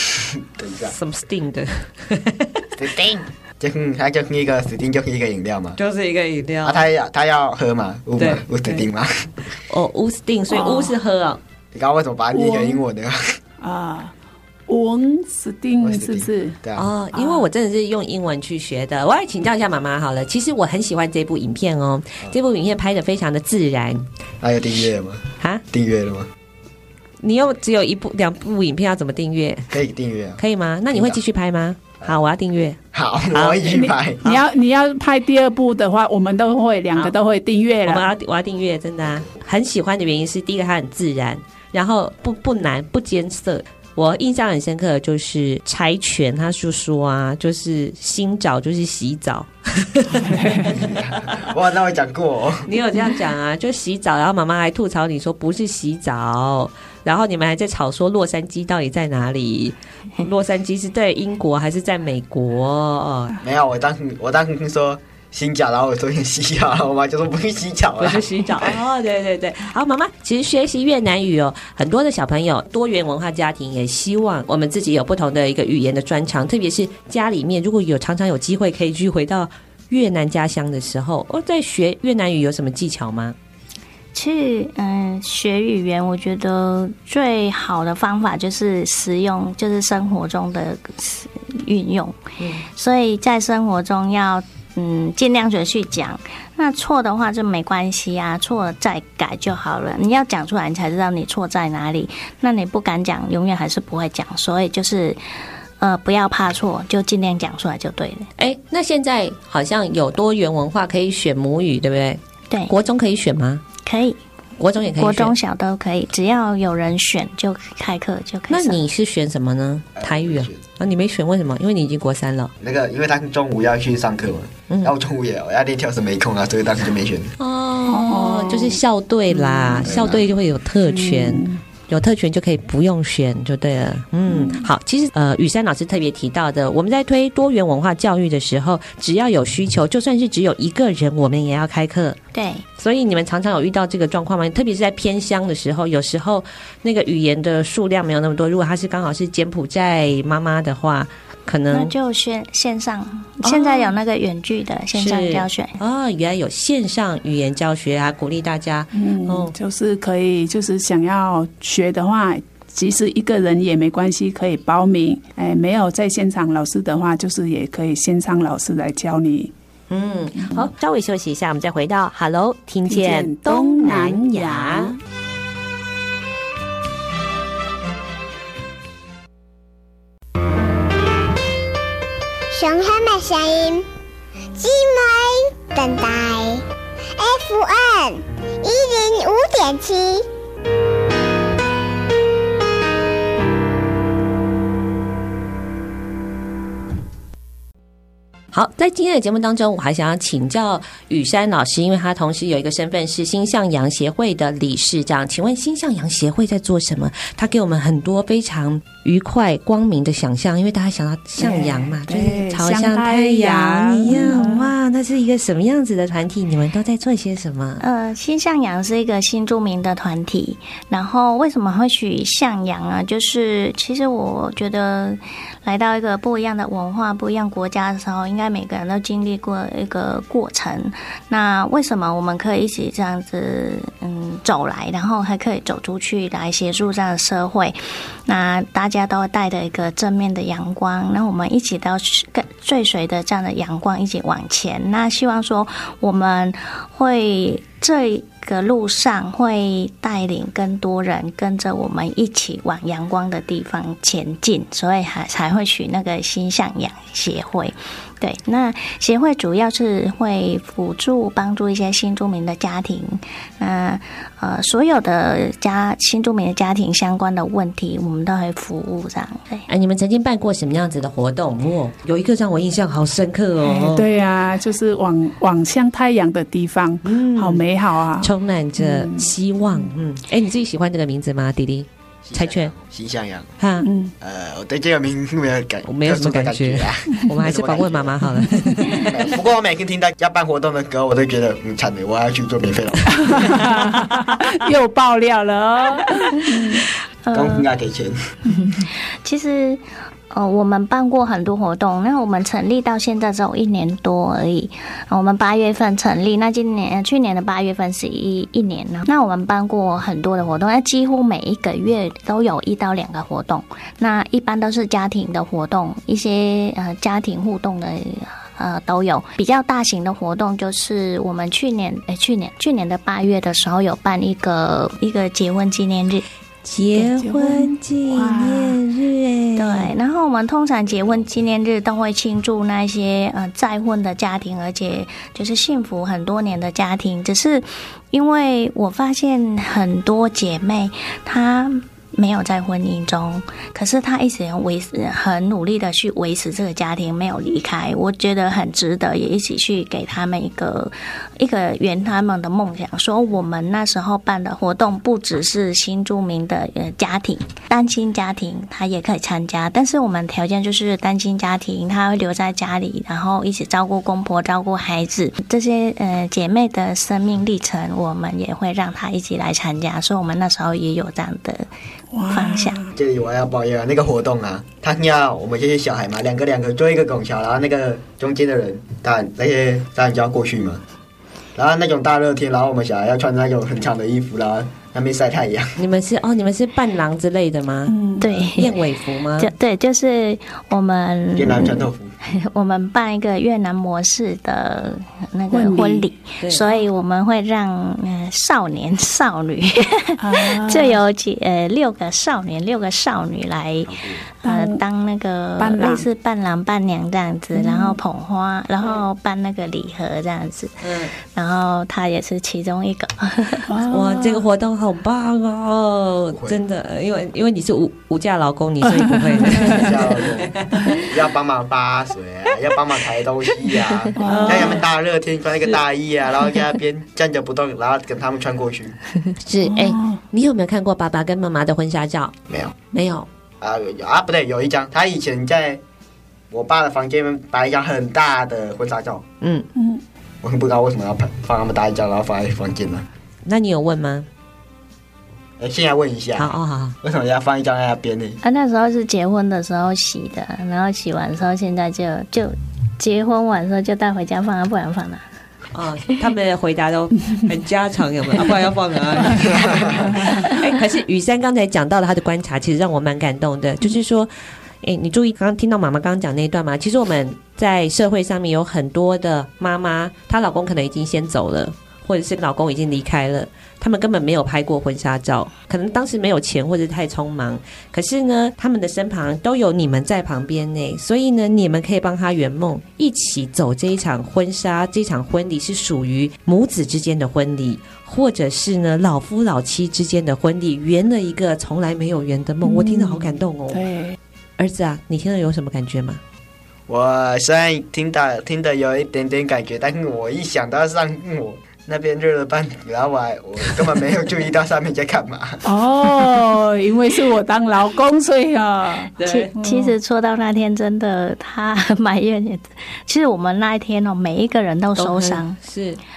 等一下什么 Sting 的， ，Sting，就是它就是一个 Sting，就是一个饮料嘛。就是一个饮料啊，他要他要喝嘛，乌嘛对乌 Sting 嘛。 哦，乌 Sting，所以乌是喝哦。你刚刚为什么把它念成英文的？啊，文死定嗯我是不是？对啊，哦，因为我真的是用英文去学的。我也请教一下妈妈好了。其实我很喜欢这部影片哦，这部影片拍的非常的自然那有订阅了吗？啊。订阅了吗？你又只有一部两部影片，要怎么订阅？可以订阅啊。可以吗？那你会继续拍吗？ 好，我要订阅。好，我会去拍。你要你要拍第二部的话，我们都会两个都会订阅我们了。要我要订阅，真的、啊、很喜欢的原因是，第一个它很自然，然后不不难不艰涩。我印象很深刻的就是柴犬，他叔叔啊，就是新澡就是洗 澡，我好像有讲 过哦，你有这样讲啊，就洗澡，然后妈妈还吐槽你说不是洗澡，然后你们还在吵说洛杉矶到底在哪里？洛杉矶是在英国还是在美国？哦没有，我当时我当时说新甲，然后我说洗脚，然后我妈就说不是洗脚不了是。洗澡 哦，对对对。好，妈妈，其实学习越南语哦，很多的小朋友多元文化家庭也希望我们自己有不同的一个语言的专长，特别是家里面如果有常常有机会可以去回到越南家乡的时候，哦，在学越南语有什么技巧吗？去嗯学语言，我觉得最好的方法就是实用，就是生活中的实运用。所以在生活中要嗯尽量的去讲，那错的话就没关系啊，错了再改就好了。你要讲出来，你才知道你错在哪里。那你不敢讲，永远还是不会讲。所以就是呃不要怕错，就尽量讲出来就对了。哎，那现在好像有多元文化可以选母语，对不对？对，国中可以选吗？可以，国中也可以选。国中小都可以，只要有人选就开课就可以那上。你是选什么呢？台语啊？啊，你没选，为什么？因为你已经国三了。那个，因为他中午要去上课嘛，嗯然后中午也我要练跳绳没空啊，所以当时就没选。哦，就是校队嗯啦，校队就会有特权。有特权就可以不用选就对了，嗯，好，其实呃，雨珊老师特别提到的，我们在推多元文化教育的时候，只要有需求，就算是只有一个人，我们也要开课。对。所以你们常常有遇到这个状况吗？特别是在偏乡的时候，有时候那个语言的数量没有那么多。如果他是刚好是柬埔寨妈妈的话，可那能哦就线线上，现在有那个远距的线上是教学，啊、原来有线上语言教学啊，鼓励大家哦嗯，就是可以，就是想要学的话，即使一个人也没关系，可以报名。哎，没有在现场老师的话，就是也可以线上老师来教你。嗯，好，稍微休息一下，我们再回到 Hello，听见见东南亚。上海的声音，姊妹等待 FM 一零五点七。好，在今天的节目当中，我还想要请教雨山老师，因为他同时有一个身份是新向阳协会的理事长。请问新向阳协会在做什么？他给我们很多非常愉快、光明的想象，因为大家想到向阳嘛，就对是朝像向太太阳阳一样。嗯哇，那是一个什么样子的团体？你们都在做些什么？呃，新向阳是一个新著名的团体，然后为什么会取向阳啊？就是其实我觉得来到一个不一样的文化、不一样国家的时候，应该每个人都经历过一个过程。那为什么我们可以一起这样子嗯走来，然后还可以走出去来协助这样的社会？那大家都带着一个正面的阳光，那我们一起到跟追随着这样的阳光一起往前。那希望说我们会这个路上会带领更多人跟着我们一起往阳光的地方前进，所以还才会取那个心向阳协会。对，那协会主要是会辅助帮助一些新住民的家庭，那呃所有的家新住民的家庭相关的问题，我们都会服务这样。对，哎，你们曾经办过什么样子的活动？哦，有一个让我印象好深刻哦哎。，对呀、就是往往向太阳的地方，嗯好美好啊！充满着希望。嗯，哎、你自己喜欢这个名字吗，迪迪？ 猜拳新向阳，哈，嗯，呃，我对这个名没有感，我没有什么特殊的感觉啊。 我们还是访问妈妈 好 了。不过我每次听到要办活动的歌，我都觉得嗯，惨了，我要去做免 费劳工，啊又爆料了哦。公应该给钱。其实，呃，我们办过很多活动，那我们成立到现在只有一年多而已。呃我们八月份成立，那今年、呃去年的八月份是一一年了。那我们办过很多的活动，那几乎每一个月都有一到两个活动。那一般都是家庭的活动，一些呃家庭互动的。呃，都有比较大型的活动，就是我们去年，诶，去年去年的八月的时候有办一个一个结婚纪念日，结婚纪念日，哎，对，然后我们通常结婚纪念日都会庆祝那些呃再婚的家庭，而且就是幸福很多年的家庭。只是因为我发现很多姐妹她。没有在婚姻中，可是她一直维持，很努力的去维持这个家庭，没有离开。我觉得很值得，也一起去给他们一个一个圆他们的梦想。说我们那时候办的活动不只是新住民的呃家庭，单亲家庭他也可以参加，但是我们条件就是单亲家庭他会留在家里，然后一起照顾公婆、照顾孩子这些呃姐妹的生命历程，我们也会让她一起来参加，所以我们那时候也有这样的 方向。这里我要抱怨啊，那个活动啊，他要我们这些小孩嘛，两个两个做一个拱桥，然后那个中间的人，当然那些当然就要过去嘛。然后那种大热天，然后我们小孩要穿那种很长的衣服，然后那边晒太阳。你们是哦，你们是伴郎之类的吗？嗯对，燕尾服吗就？对，就是我们越南传统服，我们办一个越南模式的那个婚礼婚礼，对所以我们会让呃少年少女，啊就有几呃六个少年六个少女来呃当那个嗯伴郎嗯类似伴郎伴娘这样子，然后捧花，然后办那个礼盒这样子，嗯，然后她也是其中一个，啊哇，这个活动好棒哦，真的，因为因为你是无无价劳 工，你所以不会的。要要帮忙扒水啊，要帮忙抬东西啊，让他们大热天穿一个大衣啊，然后在那边站着不动，然后跟他们穿过去。 是哎，你有没有看过爸爸跟妈妈的婚纱照？没有没有，啊有啊，不对，有一张，他以前在我爸的房间里面摆一张很大的婚纱照。嗯，我很不知道为什么要拍放那么大一张，然后放在房间呢？那你有问吗？哎，现在问一好下，哦，好好，为什么要放一张在那边呢？啊那时候是结婚的时候洗的，然后洗完之后现在就就结婚完之后就带回家放啊，不然放哪？哦，他们的回答都很家常，有没有？啊、不然要放哪里？哎、可是雨山刚才讲到了他的观察，其实让我蛮感动的，就是说。哎，你注意，刚刚听到妈妈刚刚讲那一段吗？其实我们在社会上面有很多的妈妈，她老公可能已经先走了，或者是老公已经离开了，他们根本没有拍过婚纱照，可能当时没有钱或者太匆忙。可是呢，他们的身旁都有你们在旁边呢，所以呢，你们可以帮他圆梦，一起走这一场婚纱，这场婚礼是属于母子之间的婚礼。或者是呢，老夫老妻之间的婚礼圆了一个从来没有圆的梦，我听着好感动哦。对，儿子啊，你听了有什么感觉吗？我虽然听到听的有一点点感觉，但是我一想到上我那边热了半死，然后我还我根本没有注意到上面在干嘛。哦，因为是我当老公，所以啊，其嗯其实说到那天，真的他埋怨也，其实我们那一天哦，每一个人都受伤，是，